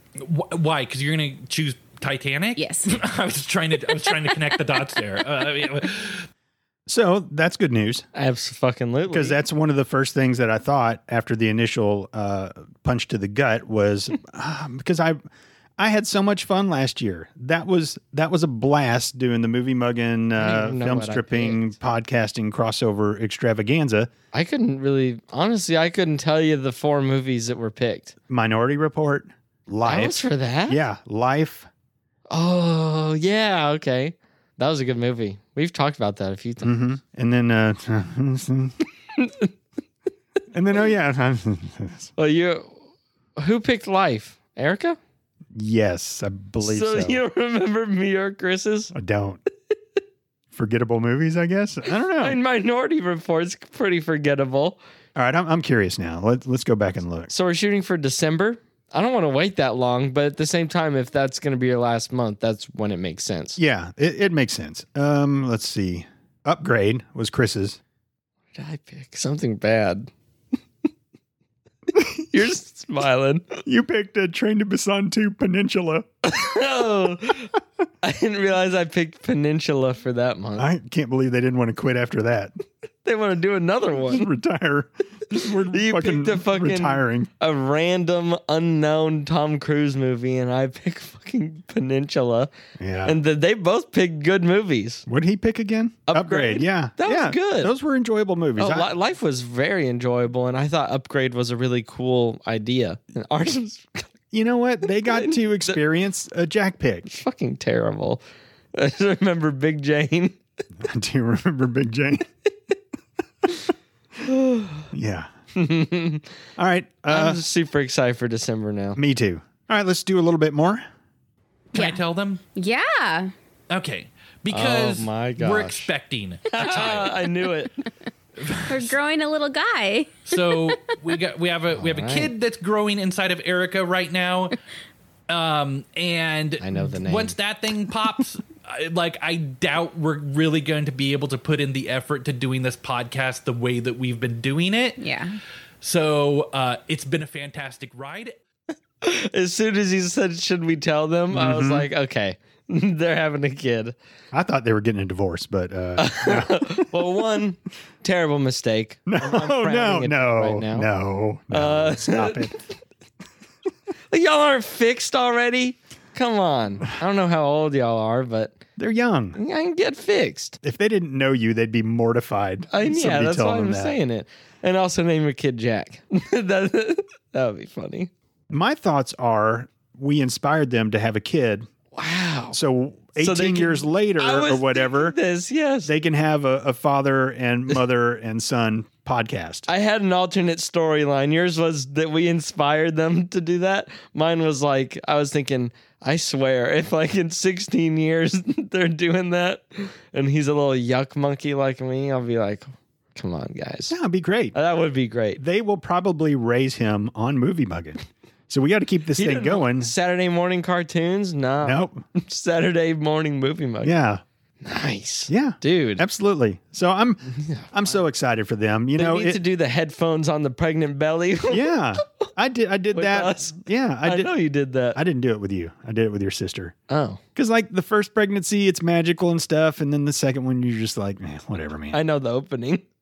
Wh- why? Because you're gonna choose Titanic. Yes. I was trying to I was trying to connect the dots there. Uh, I mean, So that's good news Absolutely. because that's one of the first things that I thought after the initial uh, punch to the gut was ah, because I I had so much fun last year. That was that was a blast doing the movie mugging, uh, even know film what I stripping, podcasting crossover extravaganza. I couldn't really, honestly, I couldn't tell you the four movies that were picked. Minority Report, That Life, was for that. yeah, Life. Oh yeah. Okay. That was a good movie. We've talked about that a few times. hmm And then, uh, and then, oh yeah, Well, you who picked life, Erica? yes, I believe so, so. you don't remember me or Chris's? I don't. Forgettable movies, I guess. I don't know. I mean, Minority Report's pretty forgettable. All right, I'm, I'm curious now. Let, let's go back and look. So we're shooting for December. I don't want to wait that long, but at the same time, if that's going to be your last month, that's when it makes sense. Yeah, it, it makes sense. Um, let's see. Upgrade was Chris's. What did I pick? Something bad. You're smiling. You picked a Train to Busan 2 Peninsula. Oh, I didn't realize I picked Peninsula for that month. I can't believe they didn't want to quit after that. they want to do another Just one. retire. We're You fucking, picked a fucking- retiring. A random unknown Tom Cruise movie, and I pick fucking Peninsula. Yeah. And th- they both picked good movies. What did he pick again? Upgrade. Yeah. That was Yeah. good. Those were enjoyable movies. Oh, I- li- life was very enjoyable, and I thought Upgrade was a really cool idea. And ours was you know what? They got to experience a jack pick. fucking terrible. I just remember Big Jane. Do you remember Big Jane? yeah. All right. Uh, I'm super excited for December now. me too. All right. Let's do a little bit more. Can I Yeah. tell them? Yeah. Okay. Because Oh my we're gosh. expecting. Ah, I knew it. We're growing a little guy. So we got we have a we have a All kid that's growing inside of Erica right now. Um and I know the name. Once that thing pops, I, like I doubt we're really going to be able to put in the effort to doing this podcast the way that we've been doing it. Yeah. So uh it's been a fantastic ride. As soon as he said, "Should we tell them?" I was like, "Okay, they're having a kid." I thought they were getting a divorce, but uh, Well, one terrible mistake. No, oh no, no, right now. no, no, Uh, stop it. y'all aren't fixed already. Come on, I don't know how old y'all are, but They're young. I can get fixed. If they didn't know you, they'd be mortified. I, yeah, Somebody that's telling why them I'm that. saying it. And also name your kid Jack. that that would be funny. My thoughts are we inspired them to have a kid. Wow. So 18 they can- years later I was or whatever, thinking This yes. they can have a, a father and mother and son podcast. I had an alternate storyline. Yours was that we inspired them to do that. Mine was like I was thinking, I swear, if like in 16 years they're doing that, and he's a little yuck monkey like me, I'll be like, come on, guys, That'd be great. that would be great. They will probably raise him on movie mugging. So we got to keep this thing didn't- going. Saturday morning cartoons, nah. Nope. Saturday morning movie mug. Yeah. Nice. Yeah. Dude, Absolutely. So I'm I'm so excited for them. You they know, need it- to do the headphones on the pregnant belly. yeah. I did I did With that. us. Yeah, I I, did know you did that. I didn't do it with you. I did it with your sister. oh, Because like the first pregnancy, it's magical and stuff, and then the second one, you're just like, man, whatever, man. I know the opening.